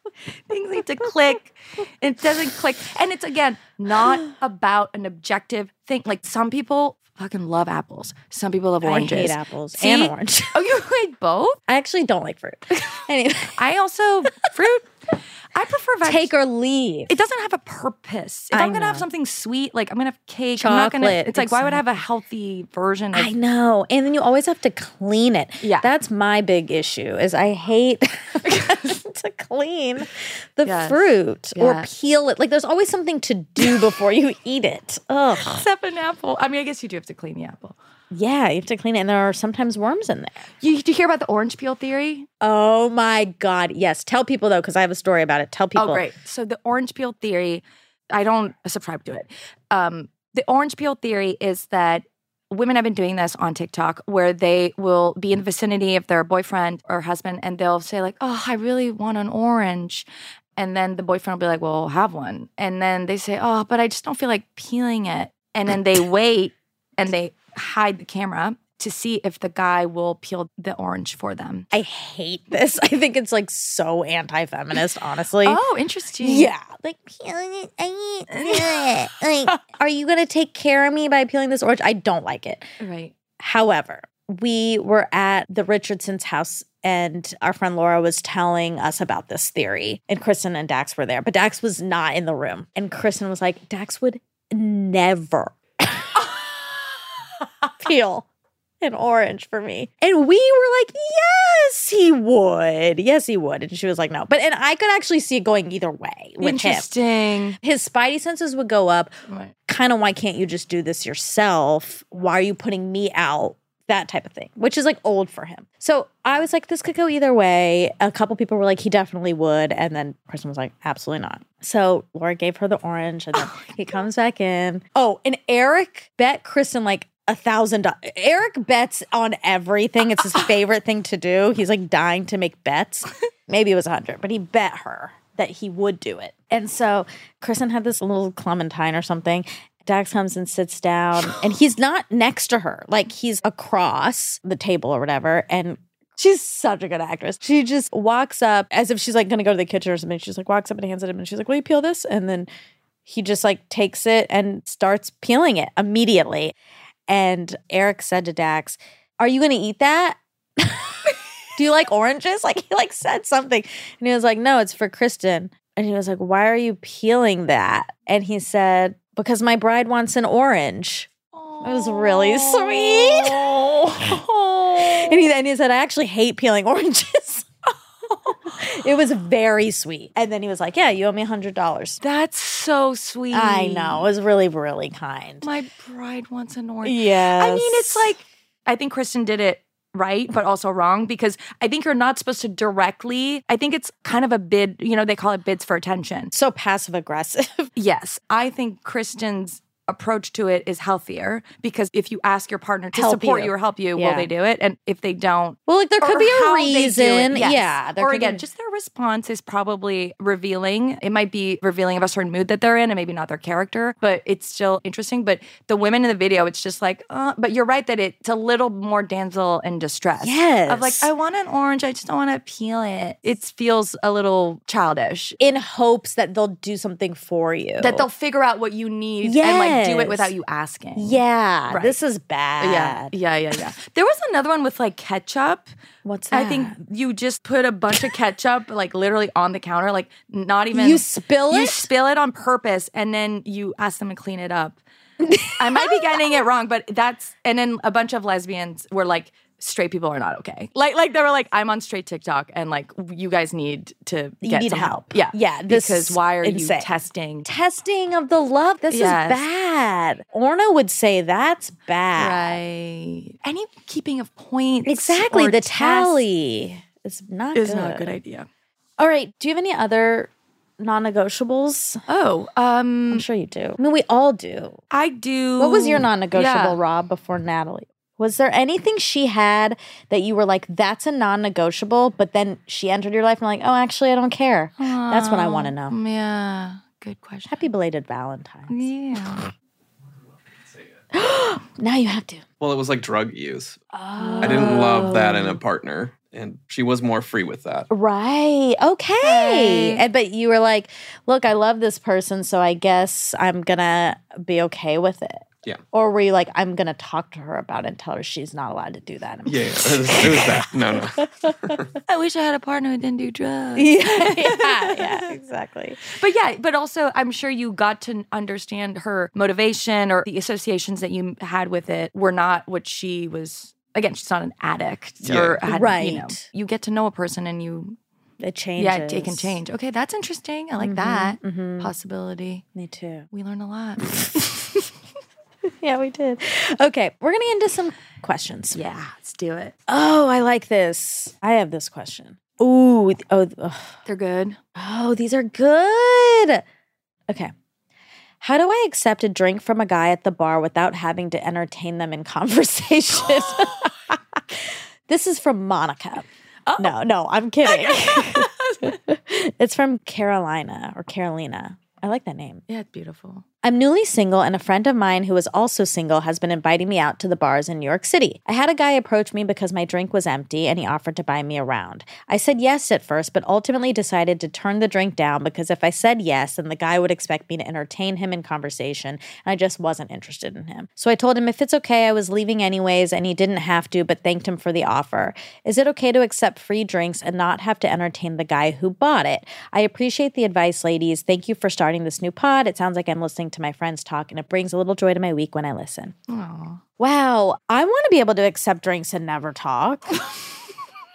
Things need to click. It doesn't click. And it's again not about an objective thing. Like some people fucking love apples. Some people love I hate oranges. apples See? and orange. Oh, you like both? I actually don't like fruit. Anyway, I also fruit. I prefer veg- take or leave. It doesn't have a purpose. If I I am gonna have know. something sweet, like I'm gonna have cake, I'm not gonna. Chocolate, It's like why would I have a healthy version? Of, I know. And then you always have to clean it. Yeah. That's my big issue is I hate to clean the Yes. fruit or Yes. peel it. Like there's always something to do before you eat it. Ugh. except an apple. I mean, I guess you do have to clean the apple. Yeah, you have to clean it. And there are sometimes worms in there. You, did you hear about the orange peel theory? Oh my God. Yes. Tell people though, because I have a story about it. Tell people. Oh, great. So the orange peel theory, I don't subscribe to it. Um, the orange peel theory is that women have been doing this on TikTok where they will be in the vicinity of their boyfriend or husband and they'll say, like, oh, I really want an orange. And then the boyfriend will be like, well, have one. And then they say, oh, but I just don't feel like peeling it. And then they wait and they hide the camera to see if the guy will peel the orange for them. I hate this. I think it's like so anti feminist, honestly. Oh, interesting. Yeah. Like peeling it. I eat it. Like, are you gonna take care of me by peeling this orange? I don't like it. Right. However, we were at the Richardson's house and our friend Laura was telling us about this theory. And Kristen and Dax were there, but Dax was not in the room. And Kristen was like, Dax would never peel an orange for me. And we were like, yes, he would. Yes, he would. And she was like, no. But and I could actually see it going either way with him. Interesting. His spidey senses would go up Right. kind of why can't you just do this yourself? Why are you putting me out? That type of thing, which is like old for him. So I was like, this could go either way. A couple people were like, he definitely would. And then Kristen was like, absolutely not. So Laura gave her the orange and then he comes back in. Oh, and Eric bet Kristen like a thousand dollars. Eric bets on everything. It's his favorite thing to do. He's like dying to make bets. Maybe it was a hundred, but he bet her that he would do it. And so Kristen had this little clementine or something. Dax comes and sits down, and he's not next to her. Like he's across the table or whatever. And she's such a good actress. She just walks up as if she's like going to go to the kitchen or something. She's like, walks up and hands it him, and she's like, Will you peel this? And then he just like takes it and starts peeling it immediately. And Eric said to Dax, Are you going to eat that? Do you like oranges? Like he like said something. And he was like, No, it's for Kristen. And he was like, Why are you peeling that? And he said, Because my bride wants an orange. It was really sweet. And he, and he said, I actually hate peeling oranges. it was very sweet. And then he was like, Yeah, you owe me $100. That's so sweet. I know. It was really, really kind. My bride wants an orange. Yes. I mean, it's like I think Kristen did it right, but also wrong because I think you're not supposed to directly. I think it's kind of a bid. You know, they call it bids for attention. so passive aggressive. Yes, I think Kristen's approach to it is healthier because if you ask your partner to Help support you. you. or help you, Yeah. will they do it? And if they don't, Well, like there could or be a how they do it. reason. Yes. Yeah. There or could again, be- just their response is probably revealing. It might be revealing of a certain mood that they're in and maybe not their character, but it's still interesting. But the women in the video, it's just like, uh, but you're right that it's a little more damsel in distress. Yes. Of like, I want an orange, I just don't want to peel it. It feels a little childish. in hopes that they'll do something for you. That they'll figure out what you need and like do Yes. it without you asking. Yeah. Right. This is Yeah. bad. Yeah. Yeah. Yeah. There was another one with like ketchup. What's I think you just put a bunch of ketchup, like literally on the counter, like not even. you spill You it. spill it on purpose, and then you ask them to clean it up. I might be getting it wrong, but that's and then a bunch of lesbians were like, straight people are not okay. Like, like they were like, I'm on straight TikTok, and like you guys need to You get need some help. Yeah, Yeah, this because is why are insane. you testing? Testing of the love. This Yes. is bad. Orna would say that's bad. Right. Any keeping of points. Exactly. or The tests tally is not is good. not a good idea. All right. Do you have any other non-negotiables? Oh, um, I'm sure you do. I mean, we all do. I do. What was your non negotiable, Yeah. Rob, before Natalie? Was there anything she had that you were like, that's a non negotiable, but then she entered your life and like, oh, actually, I don't care? That's what I want to Mm. know. Oh, Yeah. Good question. Happy belated Valentine. Yeah. Now you have to. Well, it was like drug use. I didn't love that Oh. in a partner, and she was more free with that. Right. Okay. Right. And, but you were like, look, I love this person, so I guess I'm going to be okay with it. Yeah. Or were you like, I'm gonna talk to her about it and tell her she's not allowed to do that? Yeah, yeah, it was, it was that. No, no. I wish I had a partner who didn't do drugs. yeah, yeah, yeah, exactly. But yeah, but also I'm sure you got to understand her motivation or the associations that you had with it were not what she was. Again, she's not an addict Yeah. or had, Right. You, know, you get to know a person and you It changes. yeah, it can change. Okay, that's interesting. I like that Mhm. possibility. Me too. We learn a lot. Yeah, we did. Okay, we're gonna get into some questions. yeah, let's do it. Oh, I like this. I have this question. Ooh, th- oh, th- ugh. They're good. oh, these are good. Okay. How do I accept a drink from a guy at the bar without having to entertain them in conversation? this is from Monica. No, no, I'm kidding. it's from Carolina or Carolina. I like that name. Yeah, it's beautiful. I'm newly single, and a friend of mine who is also single has been inviting me out to the bars in New York City. I had a guy approach me because my drink was empty and he offered to buy me around. I said yes at first, but ultimately decided to turn the drink down because if I said yes, then the guy would expect me to entertain him in conversation, and I just wasn't interested in him. So I told him if it's okay, I was leaving anyways, and he didn't have to, but thanked him for the offer. Is it okay to accept free drinks and not have to entertain the guy who bought it? I appreciate the advice, ladies. Thank you for starting this new pod. It sounds like I'm listening to my friends talk, and it brings a little joy to my week when I listen. Aw. Wow, I want to be able to accept drinks and never talk.